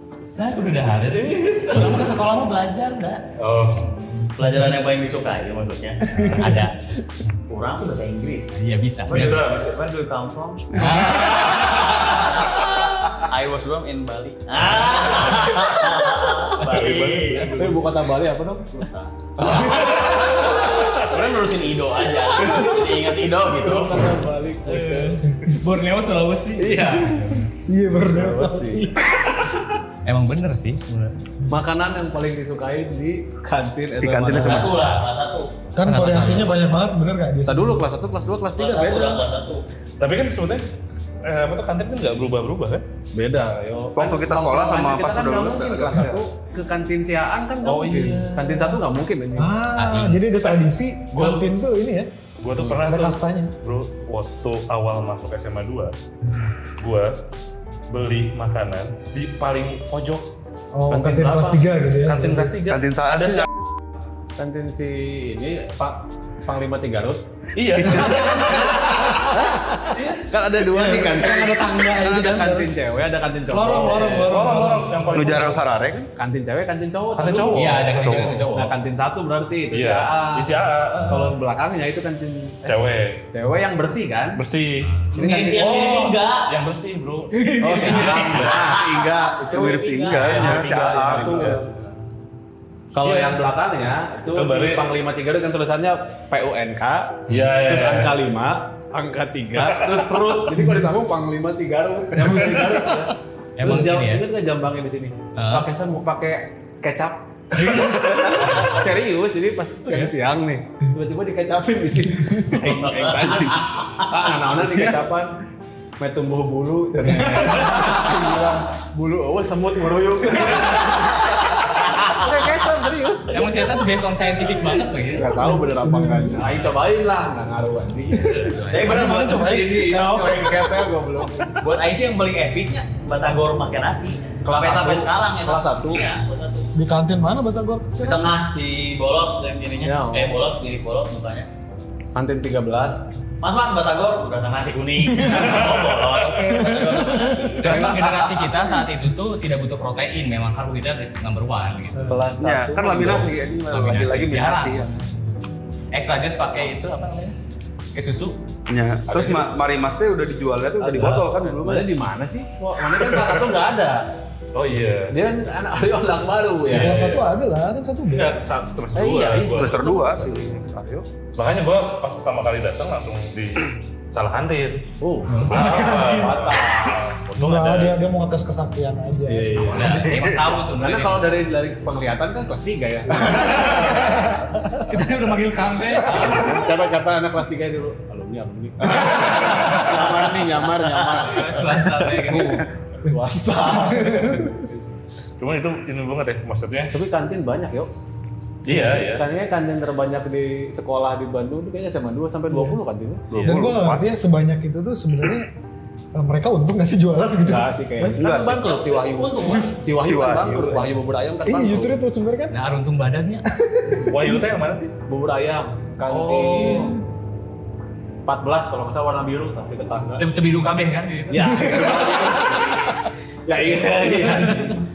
Nah, aku udah hari deus. Lama ke sekolah mah belajar, dah. Oh. Pelajaran yang paling disukai ya, maksudnya. Ada. Kurang sih bahasa Inggris. Iya bisa. Where do you, where do you come from? I was born in Bali. Bali. Tapi ibu kota Bali apa dong? Orang nurusin Ido aja. Jadi ingat Ido gitu. Bali. Borneo Sulawesi. Iya. Iya benar Emang bener sih. Makanan yang paling disukai di kantin Di kantin Kelas SMA. satu lah, kelas satu. Kan variasinya banyak banget bener gak dia? Kita dulu kelas 1, kelas 2, kelas Kelas 3 satu beda. lah, kelas satu. Tapi kan sebetulnya eh, apa tuh kantin kan nggak berubah-berubah kan? Beda. Yo. Waktu kita sekolah sama pas kan udah nggak lulus mungkin ada kelas kelasnya. satu ke kantin siaan kan nggak Oh, mungkin. iya. Kantin satu nggak mungkin anjing. Ah, jadi ada tradisi Gua- kantin tuh ini ya. Gua Iya, tuh pernah Ada tuh, kastanya. Bro, waktu awal masuk SMA 2, gua beli makanan di paling pojok Oh, kantin kelas berapa? tiga gitu ya. Kantin kelas Iya. 3. Kantin saat ada sih. si Kantin si ini Pak Panglima Tigarut. Iya. Kan ada dua nih kantin. Kan ada tangga Kan gitu ada kan. kantin cewek, ada kantin cowok. Lorong, lorong, lorong. Orang-orang yang paling Lu jarang sarare kan? Kantin cewek, kantin cowok. Kantin dulu. cowok. Iya, ada kantin cewek, cowok. Nah, kantin satu berarti itu Iya. siaan. Di si AA. Kalau belakangnya itu kantin cewek cewek yang bersih kan? Oh. bersih. Ini kantin Yang ini kan enggak. Yang bersih, Bro. Oh, si Angga. Nah, si Angga. Itu Mirip si Inga ya, si AA tuh. Kalau Iya. yang belakangnya itu, Itu si baru- Panglima Tiga itu kan tulisannya PUNK, Iya, iya. terus iya. angka 5, angka 3, terus perut. Jadi kalau disambung Panglima Tiga Emang Tiga Emang jam, gini ya? Ingat nggak jambangnya di sini? Ah. Pakai semu, pakai kecap. Serius, jadi pas siang-siang nih, tiba-tiba dikecapin di sini. Eng eng tancis. Ah, anak-anak dikecapan. Mae tumbuh bulu, dan bilang bulu, oh semut meruyuk. Pakai kecap serius. Emang ternyata tuh based on scientific banget ya. lagi. Gak tahu bener apa enggak. Ayo cobain lah, nggak ngaruh anjing. Tapi benar banget coba Lengketnya gue belum. Buat Aing sih yang paling epicnya Batagor makan nasi. Kelas Sampai sampai satu. sekarang ya. Kelas Kak. satu. Iya, kelas satu. Di kantin mana Batagor? Di tengah si bolot dan jadinya. Ya. Eh bolot, jadi bolot mukanya. Kantin 13. Mas Mas Batagor udah nasi kuning. Oh, bolot. Dan memang generasi kita saat itu tuh tidak butuh protein, memang karbohidrat is number one gitu. Kelas Ya, satu. Iya. kan laminasi ya, ini Laminasi. lagi-lagi minasi ya. Extra just pakai itu apa namanya? Kayak susu. Ya, Iya. terus ma Mari Mas teh udah dijualnya tuh udah di botol kan dulu Mana kan. di mana sih? Mana kan kelas satu nggak ada. Oh iya. Dia kan anak dari orang baru ya. Kelas satu ada lah, kan satu B. Enggak, sa- semester Eh, iya, dua. iya, gua. Semester 2 sih. Ayo. Makanya gua pas pertama kali datang langsung di salah kantin. Oh, Salah. Untung Enggak, dia, ada. Iya, dia mau ngetes kesaktian aja. Iya. Udah, emang tahu Karena sebenarnya. kalau dari dari penglihatan kan kelas 3 ya. kita udah manggil kampe. Kata-kata anak kelas 3 dulu, alumni alumni. nyamar nih, nyamar, nyamar. Swasta kayak gitu. Swasta. Cuman itu ini banget ya maksudnya. Tapi kantin banyak, yuk. Iya, iya. Kayaknya kantin terbanyak di sekolah di Bandung tuh kayaknya SMA 2 sampai 20 kantinnya. Dan gue 20. nggak ngerti ya sebanyak itu tuh sebenarnya eh, mereka untung nggak sih jualan gitu? Iya. Enggak sih kayaknya. Kan bangkrut si Wahyu. Si Wahyu kan Wahyu. bangkrut, Wahyu bubur ayam kan Iya bangkrut. justru itu sebenarnya kan. Nah, runtung badannya. Wahyu teh yang mana sih? bubur ayam kantin Oh. 14 kalau nggak salah warna biru tapi tetangga. Lebih biru kabeh kan? Ya. ya iya iya.